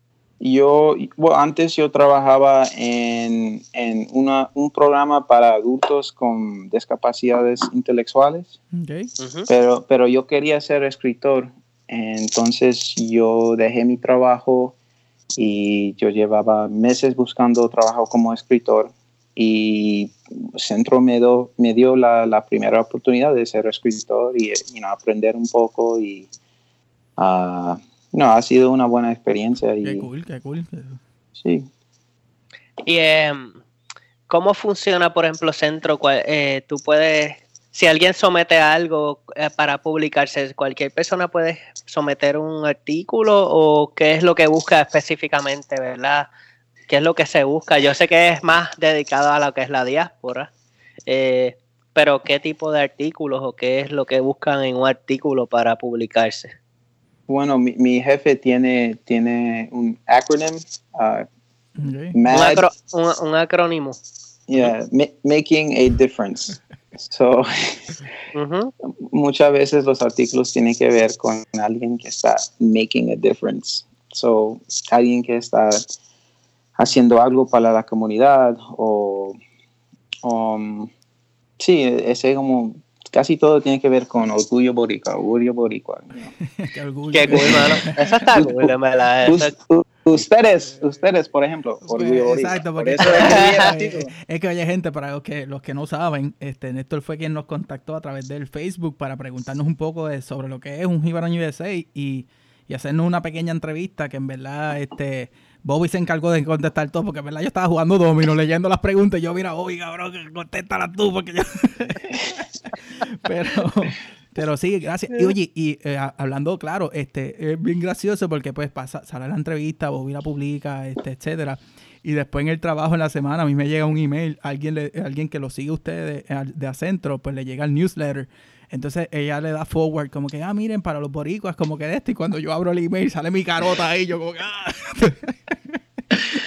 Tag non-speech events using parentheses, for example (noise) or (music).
Yo, bueno, antes yo trabajaba en, en una, un programa para adultos con discapacidades intelectuales, pero, pero yo quería ser escritor, entonces yo dejé mi trabajo y yo llevaba meses buscando trabajo como escritor y Centro me, me dio la, la, primera oportunidad de ser escritor y aprender un poco y... Uh, no, ha sido una buena experiencia. Y, qué cool, qué cool. Sí. ¿Y em, cómo funciona, por ejemplo, Centro? Eh, tú puedes, si alguien somete algo eh, para publicarse, ¿cualquier persona puede someter un artículo o qué es lo que busca específicamente, verdad? ¿Qué es lo que se busca? Yo sé que es más dedicado a lo que es la diáspora, eh, pero ¿qué tipo de artículos o qué es lo que buscan en un artículo para publicarse? Bueno, mi, jefe tiene, tiene un acronym. Uh, un, acrónimo. Yeah, making a difference. So, (laughs) muchas veces los artículos tienen que ver con alguien que está making a difference. So, alguien que está haciendo algo para la comunidad o, um, sí, ese como casi todo tiene que ver con orgullo boricua, orgullo boricua. (laughs) Qué orgullo. Qué cool, mano. Esa está cool, Ustedes, ustedes, por ejemplo, orgullo boricua. Exacto, porque eso es, (laughs) es, que oye gente, para los que, los que no saben, este Néstor fue quien nos contactó a través del Facebook para preguntarnos un poco de, sobre lo que es un Jibarón USA y, y hacernos una pequeña entrevista que en verdad este Bobby se encargó de contestar todo, porque en verdad yo estaba jugando domino, leyendo las preguntas, y yo, mira, Bobby, cabrón, contéstalas tú, porque yo... (laughs) pero, pero sí, gracias. Y oye, y eh, hablando, claro, este, es bien gracioso porque pues pasa, sale la entrevista, Bobby la publica, este, etcétera. Y después en el trabajo en la semana a mí me llega un email, alguien, le, alguien que lo sigue usted de, de Acentro, pues le llega el newsletter. Entonces ella le da forward, como que, ah, miren, para los boricuas, como que de esto. Y cuando yo abro el email sale mi carota ahí, yo como que, ah.